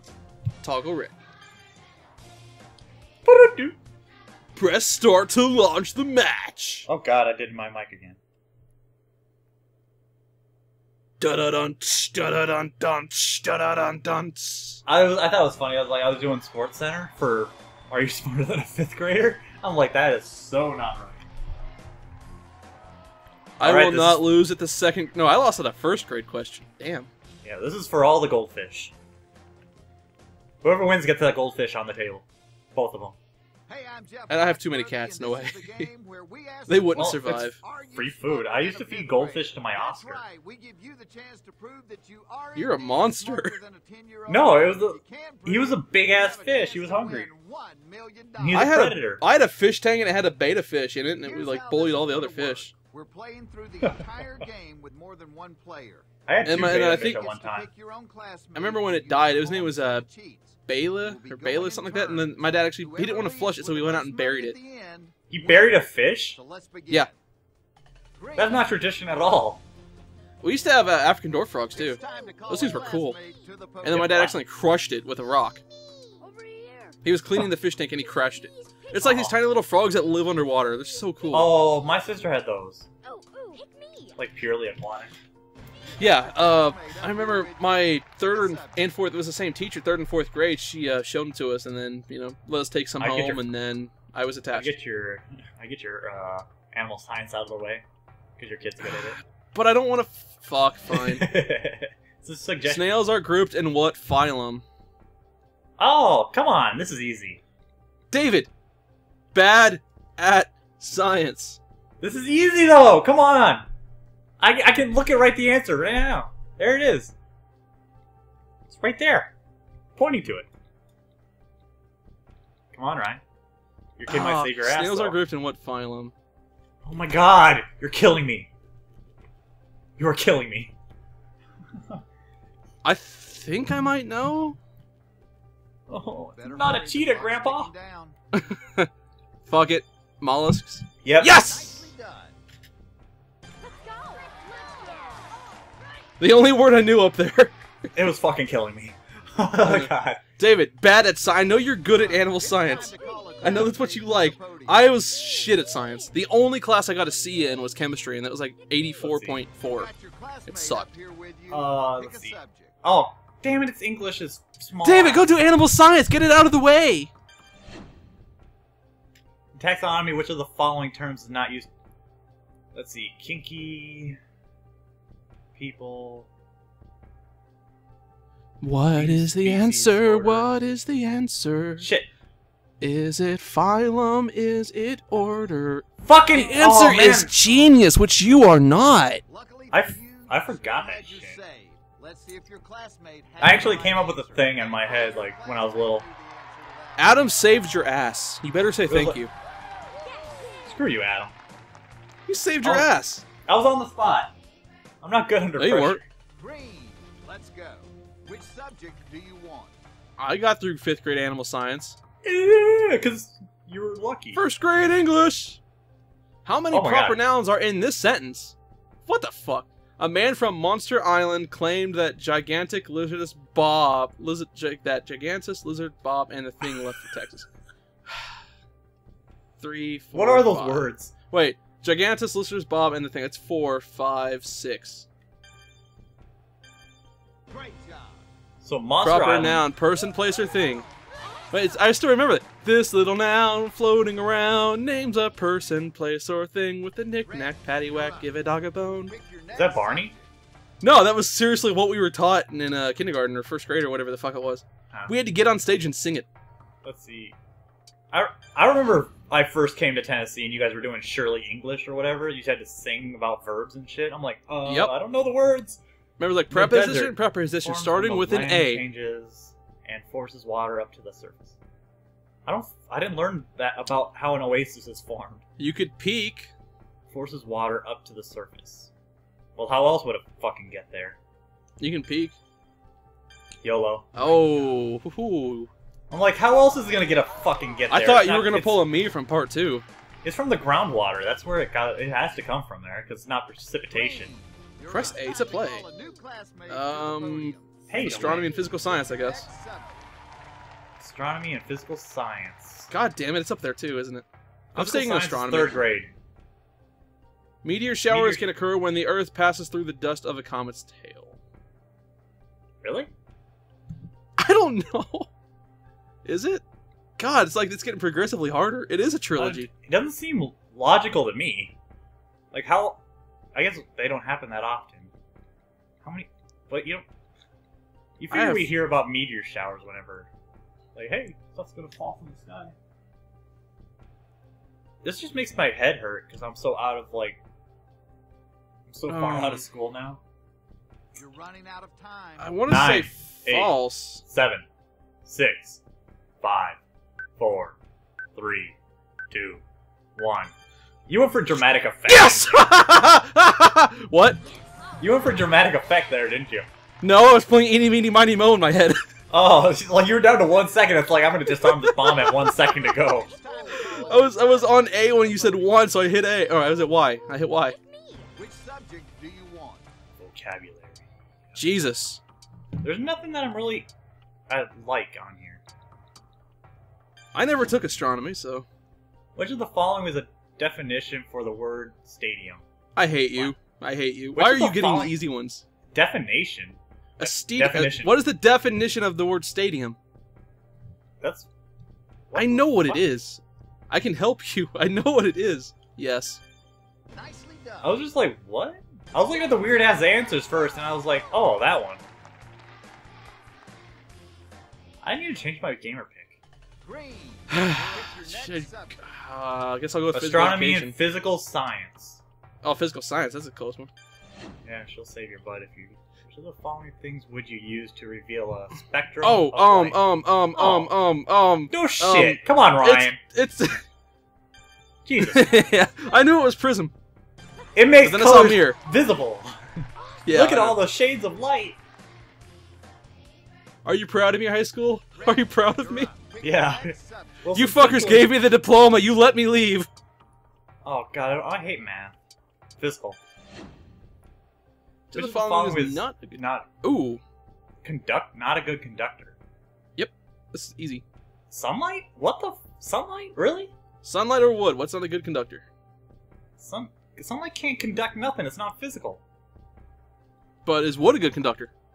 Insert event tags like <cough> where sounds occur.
Toggle red. Press start to launch the match. Oh god, I did my mic again. Da da dun da da dun dun da da dun dun. I was I thought it was funny. I was like I was doing Sports Center for Are you smarter than a fifth grader? I'm like that is so not right. I Alright, will not is- lose at the second. No, I lost at a first grade question. Damn. Yeah, this is for all the goldfish. Whoever wins gets that goldfish on the table. Both of them. Hey, I'm Jeff And I have too many cats, no way. the game where we <laughs> ask They wouldn't Well, survive. Free food. I used to feed goldfish to my That's Oscar. right. You the chance to prove that you are a monster. a <laughs> No, it was a- he was a big-ass you have a fish. He was hungry. win 1 million. He's a I had predator. a I had a fish tank and it had a betta fish in it, and it was like bullied all the other gonna work. fish. We're playing through the <laughs> entire game with more than one player. I had two And my- and I fish think- at one time. I remember when it died, his name was, uh, Bela or Bela, something like that. And then my dad actually he didn't want to flush it, so we went out and buried it. He buried a fish? So let's begin. Yeah. Green. That's not tradition at all. We used to have uh, African dwarf frogs too. To Those things were cool. the And then my dad accidentally crushed it with a rock. Over here. He was cleaning the fish tank and he crushed it. It's like these tiny little frogs that live underwater. They're so cool. Oh, my sister had those. Oh, pick me. Like purely aquatic. Yeah, uh, I remember my third and- and fourth. It was the same teacher, third and fourth grade. She uh, showed them to us, and then you know let us take some I home, your- and then I was attached. I attached. get your I get your uh, animal science out of the way. Because your kid's good at it. <sighs> But I don't want to. Fuck. Fine. <laughs> it's a suggestion. Snails are grouped in what phylum? Oh, come on. This is easy. David, bad at science. This is easy though. Come on. I, I can look at right the answer right now. There it is. It's right there. Pointing to it. Come on, Ryan. Your kid Ah, might save your ass. Snails though. are grouped in what phylum? Oh my god! You're killing me. You are killing me. <laughs> I think I might know. Oh, Better not a cheetah, Grandpa. <laughs> ticking down. Fuck it. Mollusks. Yep. Yes! Nicely done. Let's go. Let's go. The only word I knew up there. <laughs> It was fucking killing me. <laughs> oh god. David, bad at science. I know you're good at animal science. to call a I know that's what you like. to the podium. I was shit at science. The only class I got a C in was chemistry, and that was like 84.4. Got your classmate It sucked. up here with you. Uh, let's see. Oh, damn it! It's English is small. David, go do animal science. Get it out of the way. Taxonomy. Which of the following terms is not used? Let's see. Kinky people. What is the answer? order. What is the answer? Shit. Is it phylum? Is it order? Fucking The answer oh, is genius, which you are not. Luckily I for f- you, I forgot that your shit. say. Let's see if your classmate I actually came up with a thing answer. in my head, like, when I was little. Adam saved your ass. You better say thank like- you. Screw you, Adam. You saved your Oh. ass. I was on the spot. I'm not good under No, you pressure. weren't. Green. Let's go. Which subject do you want? I got through fifth grade animal science. Yeah, because you were lucky. First grade English. How many Oh proper God. nouns are in this sentence? What the fuck? A man from Monster Island claimed that gigantic lizardus Bob, lizard, that gigantus lizard Bob, and the thing left for Texas. Three. Four, what are those five. words? Wait, gigantus lizardus Bob, and the thing. That's four, five, six. Great job. So monster Proper Island. noun, person, place, or thing. Wait, it's, I still remember that. This little noun floating around names a person, place, or thing with a knick-knack, paddywhack, give a dog a bone. Is that Barney? No, that was seriously what we were taught in uh, kindergarten or first grade or whatever the fuck it was. Huh. We had to get on stage and sing it. Let's see. I, I remember I first came to Tennessee and you guys were doing Shurley English or whatever. You had to sing about verbs and shit. I'm like, uh, Yep. I don't know the words. Remember, like preposition, desert preposition, starting with an A. Changes and forces water up to the surface. I don't. I didn't learn that about how an oasis is formed. You could peek. Forces water up to the surface. Well, how else would it fucking get there? You can peek. YOLO. Oh, hoo-hoo. I'm like, how else is it gonna get a fucking get there? I thought It's you not- were gonna pull a me from part two. It's from the groundwater. That's where it got. It has to come from there because it's not precipitation. Green. Press. A to play. Call a new classmate to the Um. Hey, Astronomy and physical science, I guess. Astronomy and physical science. God damn it, it's up there too, isn't it? I'm Physical staying in science is astronomy. Third grade. Meteor showers Meteor- can occur when the Earth passes through the dust of a comet's tail. Really? <laughs> I don't know. Is it? God, it's like it's getting progressively harder. It is a trilogy. Uh, It doesn't seem logical to me. Like how? I guess they don't happen that often. How many? But you know, you I figure have- we hear about meteor showers whenever, like, hey, stuff's gonna fall from the sky. This just makes my head hurt because I'm so out of like, I'm so far Um, out of school now. You're running out of time. I want to say false. Seven, six, five, four, three, two, one. You went for dramatic effect. Yes! <laughs> what? You went for dramatic effect there, didn't you? No, I was playing Eeny, Meeny, Miny, Mo in my head. <laughs> Oh, like you were down to one second. It's like I'm gonna disarm this bomb at one second to go. It's time to call I was I was on A when you said one, so I hit A. Or I was at Y. I hit Y. Which subject do you want? Vocabulary. Jesus. There's nothing that I'm really I like on here. I never took astronomy, so Which of the following is a definition for the word stadium? I hate you. I hate you. Which Why are you the getting the easy ones? Definition. A stadium. definition. what is the definition of the word stadium? That's. I know what it is. I can help <laughs> you. I know what it is. Yes. Nicely done. I was just like, what? I was looking at the weird ass answers first, and I was like, oh, that one. I need to change my gamer <sighs> Should- Uh, I guess I'll go with physical Astronomy education. and physical science. Oh, physical science. That's a close one. Yeah, she'll save your butt if you. Which of the following things would you use to reveal a spectrum? Oh, of um, light? um, um, um, um, um. No shit. Come on, It's Ryan. it's. <laughs> Jesus. <laughs> yeah, I knew it was prism. It makes But then colors mirror. visible. <laughs> Yeah. Look at all the shades of light. Are you proud of me, high school? Are you proud of me? Up. Pick Yeah. your next subject. Well, You fuckers people- gave me the diploma. You let me leave. Oh god, I, I hate math. Physical. To the following following is is not a good. Not Ooh, conduct. Not a good conductor. Yep, this is easy. Sunlight? What the f- sunlight? Really? Sunlight or wood? What's not a good conductor? Sun sunlight can't conduct nothing. It's not physical. But is wood a good conductor?